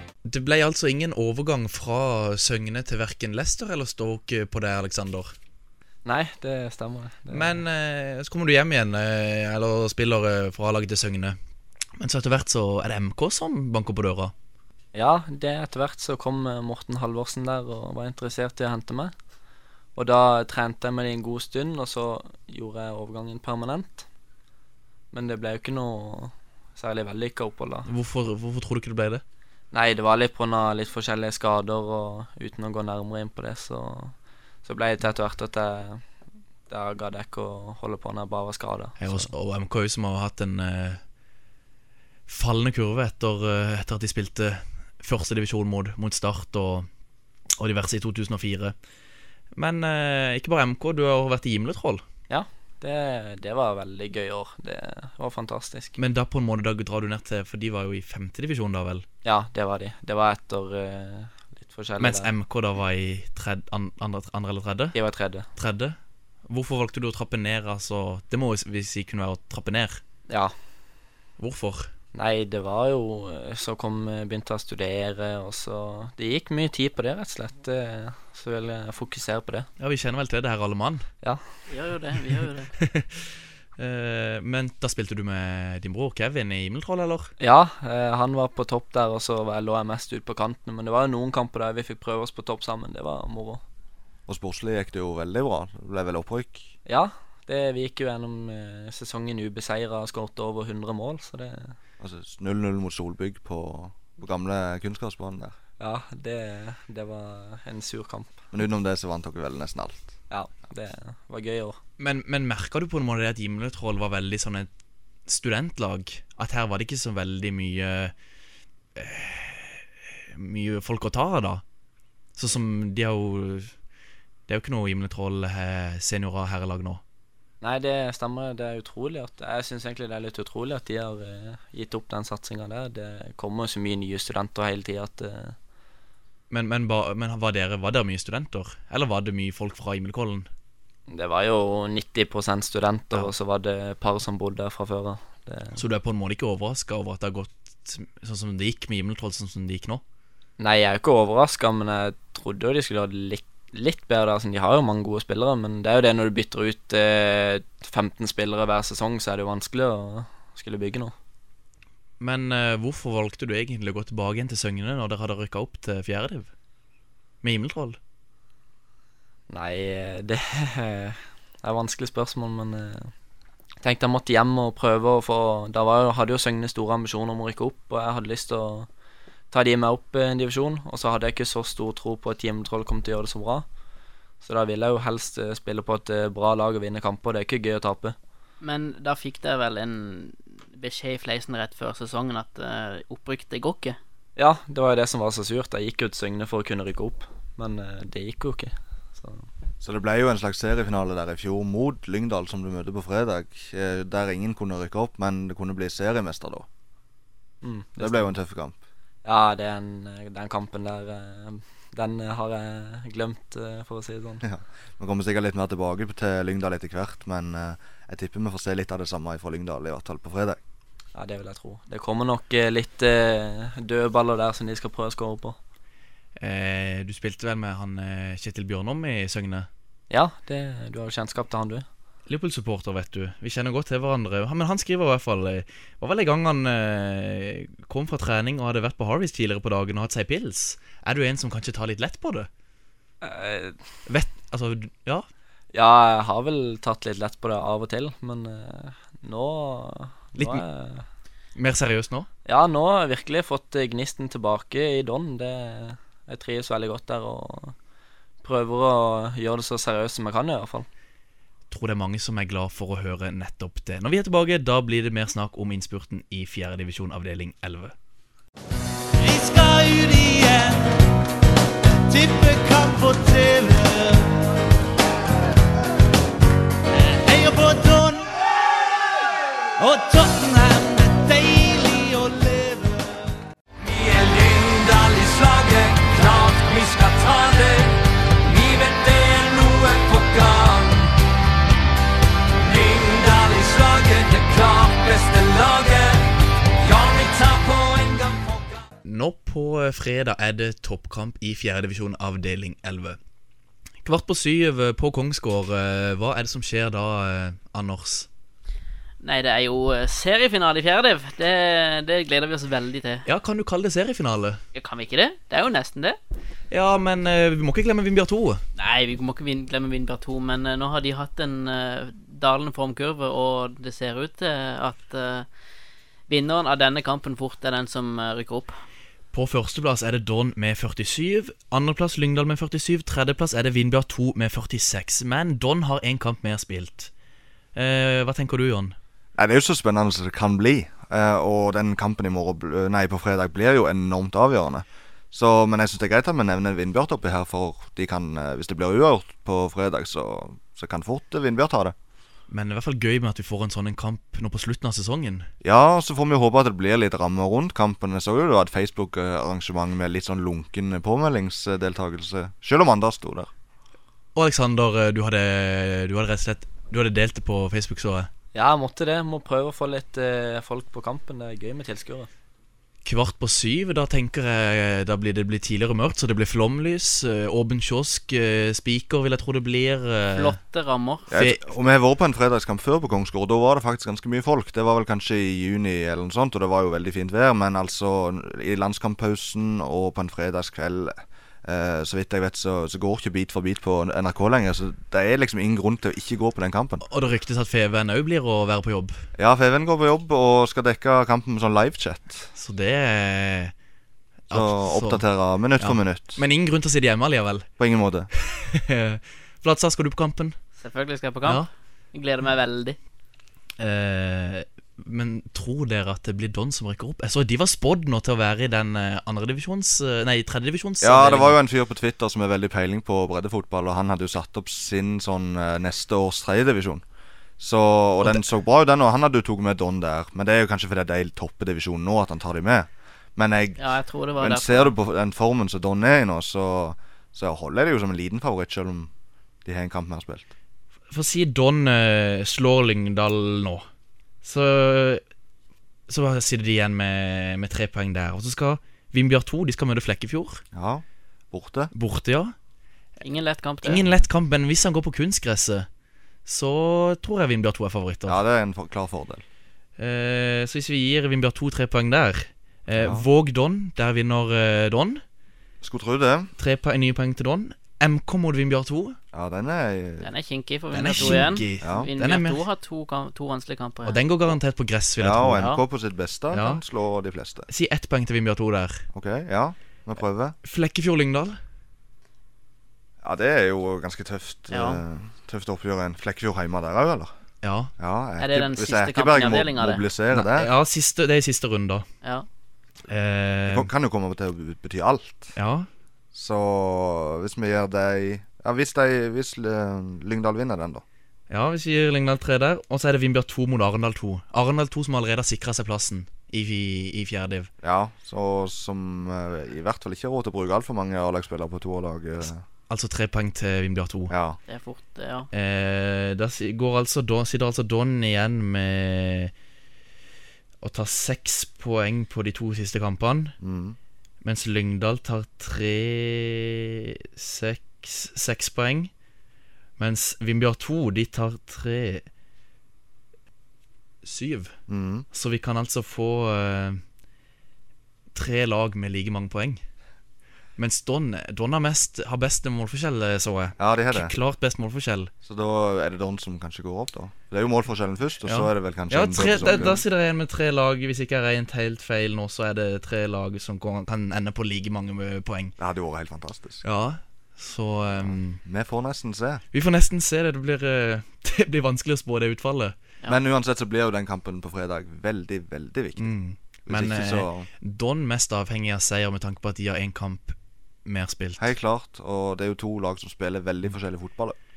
Det ble altså ingen overgang fra Søgne til verken Leicester eller Stoke på det, Alexander. Nei, det stemmer. Det. Det, Men eh, så kommer du hjem igjen, eh, eller spiller eh, fra A-laget til Søgne. Men så etter hvert så er det MK som banker på døra. Ja, det etter hvert så kom eh, Morten Halvorsen der og var interessert i å hente meg. Og da trente jeg med det en god stund, og så gjorde jeg overgangen permanent. Men det ble jo ikke noe særlig vellykka opphold da. Hvorfor, hvorfor tror du ikke det ble det? Nei, det var litt pga. litt forskjellige skader, og uten å gå nærmere inn på det, så, så ble det til etter hvert at jeg Da gadd jeg ikke å holde på når jeg bare var skada. Jeg også, og MK er jo som har hatt en eh, fallende kurve etter, eh, etter at de spilte første divisjon mot, mot Start og, og diverse i 2004. Men eh, ikke bare MK, du har vært i Gimletroll. Det, det var veldig gøy år. Det var fantastisk. Men da på en måte da drar du ned til For de var jo i femte divisjon da, vel? Ja, det var de. Det var etter eh, litt forskjellig Mens der. MK da var i tred, an, andre, andre eller tredje? De var tredje. Tredje? Hvorfor valgte du å trappe ned, altså? Det må jo vi si kunne være å trappe ned. Ja. Hvorfor? Nei, det var jo eh, Så kom eh, begynte jeg å studere, og så Det gikk mye tid på det, rett og slett. eh, Så ville jeg fokusere på det. Ja, vi kjenner vel til det her, alle mann. Vi gjør jo det. vi gjør jo det Eh, men da spilte du med din bror Kevin i Himmeltroll, eller? Ja, eh, han var på topp der, og så var- lå jeg mest ut på kanten. Men det var jo noen kamper der vi fikk prøve oss på topp sammen. Det var moro. Og sportslig gikk det jo veldig bra. Det ble vel opprykk. Ja, det, vi gikk jo gjennom eh, sesongen ubeseira og skåret over 100 mål, så det Altså 0-0 mot Solbygg på, på gamle kunstgressbanen der. Ja, det, det var en sur kamp. Men utenom det så vant dere vel nesten alt. Ja, det var gøy år. Men, men merka du på en måte det at Gimletroll var veldig sånn et studentlag? At her var det ikke så veldig mye eh, Mye folk å ta av, da? Sånn som de har jo Det er jo ikke noe Gimletroll eh, senior- og herrelag nå. Nei, det stemmer. Det er utrolig at Jeg syns egentlig det er litt utrolig at de har eh, gitt opp den satsinga der. Det kommer så mye nye studenter hele tida at eh, Men, men, ba, men var, dere, var dere mye studenter? Eller var det mye folk fra Gimlekollen? det var jo 90 studenter, Ja. og så var det et par som bodde der fra før av. Det- Så du er på en måte ikke overraska over at det har gått sånn som det gikk med Gimletroll, sånn som det gikk nå? Nei, jeg er jo ikke overraska, men jeg trodde jo de skulle ha det litt, litt bedre. Altså, de har jo mange gode spillere, men det er jo det når du bytter ut eh, 15 spillere hver sesong, så er det jo vanskelig å skulle bygge noe. Men eh, hvorfor valgte du egentlig å gå tilbake igjen til Søgne når dere hadde rykka opp til fjerde div? Med Himmeltroll? Nei, eh, det er et vanskelig spørsmål, men eh, jeg tenkte jeg måtte hjem og prøve å få Da var jo, hadde jo Søgne store ambisjoner om å rykke opp, og jeg hadde lyst til å ta de med opp eh, en divisjon. Og så hadde jeg ikke så stor tro på at Himmeltroll kom til å gjøre det så bra. Så da ville jeg jo helst eh, spille på et eh, bra lag og vinne kamper. Det er ikke gøy å tape. Men da fikk dere vel en beskjed i fleisen rett før sesongen at uh, opprykk det går ikke. Ja, det var jo det som var så surt. Jeg gikk jo til Søgne for å kunne rykke opp, men eh, det gikk jo ikke. Så. Så det ble jo en slags seriefinale der i fjor mot Lyngdal, som du møter på fredag. eh, Der ingen kunne rykke opp, men det kunne bli seriemester da. Mm, Det ble jo en tøff kamp. Ja, den, den kampen der eh, Den har jeg glemt, eh, for å si det sånn. Vi kommer sikkert litt mer tilbake til Lyngdal etter hvert, men eh, jeg tipper vi får se litt av det samme fra Lyngdal, i hvert fall på fredag. Ja, det vil jeg tro. Det kommer nok eh, litt eh, dødballer der som de skal prøve å skåre på. Eh, du spilte vel med han eh, Kjetil Bjørnum i Søgne? Ja, det, du har jo kjennskap til han, du. Liverpool-supporter, vet du. Vi kjenner godt til hverandre. Han, men han skriver i hvert fall eh, Var vel en gang han eh, kom fra trening og hadde vært på Harveys tidligere på dagen og hatt seg pils. Er du en som kanskje tar litt lett på det? Eh, Vet Altså, du- ja. ja, jeg har vel tatt litt lett på det av og til, men eh, nå Litt nå er, jeg- Mer seriøst nå? Ja, nå har jeg virkelig fått eh, gnisten tilbake i Don. Det, jeg trives veldig godt der og prøver å gjøre det så seriøst som jeg kan, i hvert fall. Tror det er mange som er glad for å høre nettopp det. Når vi er tilbake, da blir det mer snakk om innspurten i 4. divisjon avdeling 11. Vi skal ut igjen. Tippekamp på TV. Heia på Don. Og Tottenham, det er deilig å leve. Vi er Lyngdal i slaget, klart vi skal ta det. Vi vet det er noe på gang. Lyngdal i slaget, det klart beste laget. Ja, vi tar på en gang på gang. Nå på eh, fredag er det toppkamp i fjerdedivisjon avdeling 11. Kvart på syv eh, på Kongsgård. eh, Hva er det som skjer da, eh, Anders? Nei, det er jo eh, seriefinale i fjerde div. Det, det gleder vi oss veldig til. Ja, kan du kalle det seriefinale? Ja, Kan vi ikke det? Det er jo nesten det. Ja, men eh, vi må ikke glemme Vimbjørn 2. Nei, vi må ikke vin- glemme Vindbjørn 2, men eh, nå har de hatt en eh, dalende formkurve, og det ser ut til at eh, vinneren av denne kampen fort er den som eh, rykker opp. På førsteplass er det Don med 47. Andreplass Lyngdal med 47. Tredjeplass er det Vindbjørn 2 med 46. Men Don har én kamp mer spilt. Eh, hva tenker du, Jon? Nei, Det er jo så spennende som det kan bli. Eh, og den kampen i morgen, bl- nei, på fredag blir jo enormt avgjørende. Så, men jeg syns det er greit at vi nevner Vindbjart oppi her, for de kan, eh, hvis det blir uavgjort på fredag, så, så kan fort eh, Vindbjart ta det. Men det er i hvert fall gøy med at vi får en sånn en kamp nå på slutten av sesongen. Ja, så får vi håpe at det blir litt ramme rundt kampen. Jeg så jo det var et Facebook-arrangement med litt sånn lunken påmeldingsdeltakelse. Selv om Anders sto der. Og Aleksander, eh, du hadde, du hadde rett og slett Du hadde delt det på Facebook, så jeg. Ja, jeg måtte det. Må prøve å få litt eh, folk på kampen. Det er gøy med tilskuere. Kvart på syv, da tenker jeg eh, Da blir det blir tidligere mørkt, så det blir flomlys. eh, Åpen kiosk, eh, spiker vil jeg tro det blir. eh, Flotte rammer. Ja, jeg tr- og vi har vært på en fredagskamp før på Kongsgård. Da var det faktisk ganske mye folk. Det var vel kanskje i juni eller noe sånt, og det var jo veldig fint vær. Men altså, i landskamppausen og på en fredagskveld eh, Så vidt jeg vet, så, så går ikke Bit for bit på NRK lenger. Så det er liksom ingen grunn til å ikke gå på den kampen. Og det ryktes at Feven òg blir å være på jobb. Ja, Feven går på jobb og skal dekke kampen med sånn livechat. Så det er Så oppdatere minutt for Ja. minutt. Men ingen grunn til å sitte hjemme allikevel. På ingen måte. Flatsa, skal du på kampen? Selvfølgelig skal jeg på kamp. Jeg gleder meg veldig. Eh, men tror dere at det blir Don som rykker opp? Jeg så de var spådd nå til å være i den eh, andre divisjons... eh, Nei, tredje divisjons Ja, det var jo en fyr på Twitter som har veldig peiling på breddefotball, og han hadde jo satt opp sin sånn eh, neste års tredjedivisjon. Så, og, den så bra ut, den, og han hadde jo tatt med Don der. Men det er jo kanskje fordi de topper divisjonen nå, at han tar de med. Men, jeg, Ja, jeg tror det var men derfor. ser du på den formen som Don er i nå, så, så holder jeg det jo som en liten favoritt, selv om de har en kamp mer spilt. For å si Don eh, slår Lyngdal nå, så Så bare sitter de igjen med, med tre poeng der. Og så skal Vindbjørn 2 de skal møte Flekkefjord. Ja, borte. Borte, ja. Ingen lett kamp. det. Ingen lett kamp, men hvis han går på kunstgresset, så tror jeg Vindbjørn 2 er favoritter. Ja, det er en for, klar fordel. Eh, så hvis vi gir Vindbjørn 2 tre poeng der eh, Ja. Våg Don, der vinner eh, Don. Skulle tro det. Tre poeng, nye poeng til Don. MK mot Vindbjørn 2. Ja, den er Den er kinkig for Den er Vindbjørn 2 igjen. kinkig. Ja. Den er Vindbjørn mer- 2 har to, kam- to vanskelige kamper Og igjen. den går garantert på gress, vil jeg Ja, og tro. en- NK på sitt beste Ja. kan slå de fleste. Si ett poeng til Vindbjørn 2 der. OK, ja. Vi prøver. Flekkefjord Lyngdal. Ja, det er jo ganske tøft. Ja. eh, Tøft oppgjør en Flekkefjord hjemme der òg, eller? Ja. Ja, Er det den Erke- hvis siste Erkeberg kampen i må- avdelingen, det? Mobiliserer der. ja siste, det er i siste runde, da. Ja. Eh, Det kan jo komme til å be- bety alt. ja. Så hvis vi gjør de Ja, hvis, de, hvis eh, Lyngdal vinner den, da. ja, vi sier Lyngdal 3 der. Og så er det Vindbjørn 2 mot Arendal 2. Arendal 2 som allerede har sikra seg plassen i, i, i fjerde div. Ja, så som eh, i hvert fall ikke har råd til å bruke altfor mange A-lagsspillere på toerlag. eh, Altså tre poeng til Vindbjørn 2. Ja. Det er fort, det, ja. Eh, der si- går altså, Don- sitter altså Don igjen med å ta seks poeng på de to siste kampene. Mm. Mens Lyngdal tar tre seks, seks poeng. Mens Vindbjørn 2 de tar tre syv. Mm. Så vi kan altså få eh, tre lag med like mange poeng. Mens Don, Don har, mest, har best målforskjell, eh, så jeg. ja, de har det. Klart best målforskjell. Så da er det Don som kanskje går opp, da. Det er jo målforskjellen først, og Ja. så er det vel kanskje Ja, en tre, da, dobbeltsoppgjør. da sitter jeg igjen med tre lag. Hvis ikke jeg har regnet helt feil nå, så er det tre lag som kan, kan ende på like mange eh, poeng. Det hadde jo vært helt fantastisk. Ja, så ehm, Vi får nesten se. Vi får nesten se det. Det blir, eh, det blir vanskelig å spå det utfallet. Men uansett så blir jo den kampen på fredag veldig, veldig viktig. Hvis Men ikke, eh, så- Don mest avhengig av seier med tanke på at de har én kamp mer spilt. Helt klart. Og det er jo to lag som spiller veldig forskjellig fotball.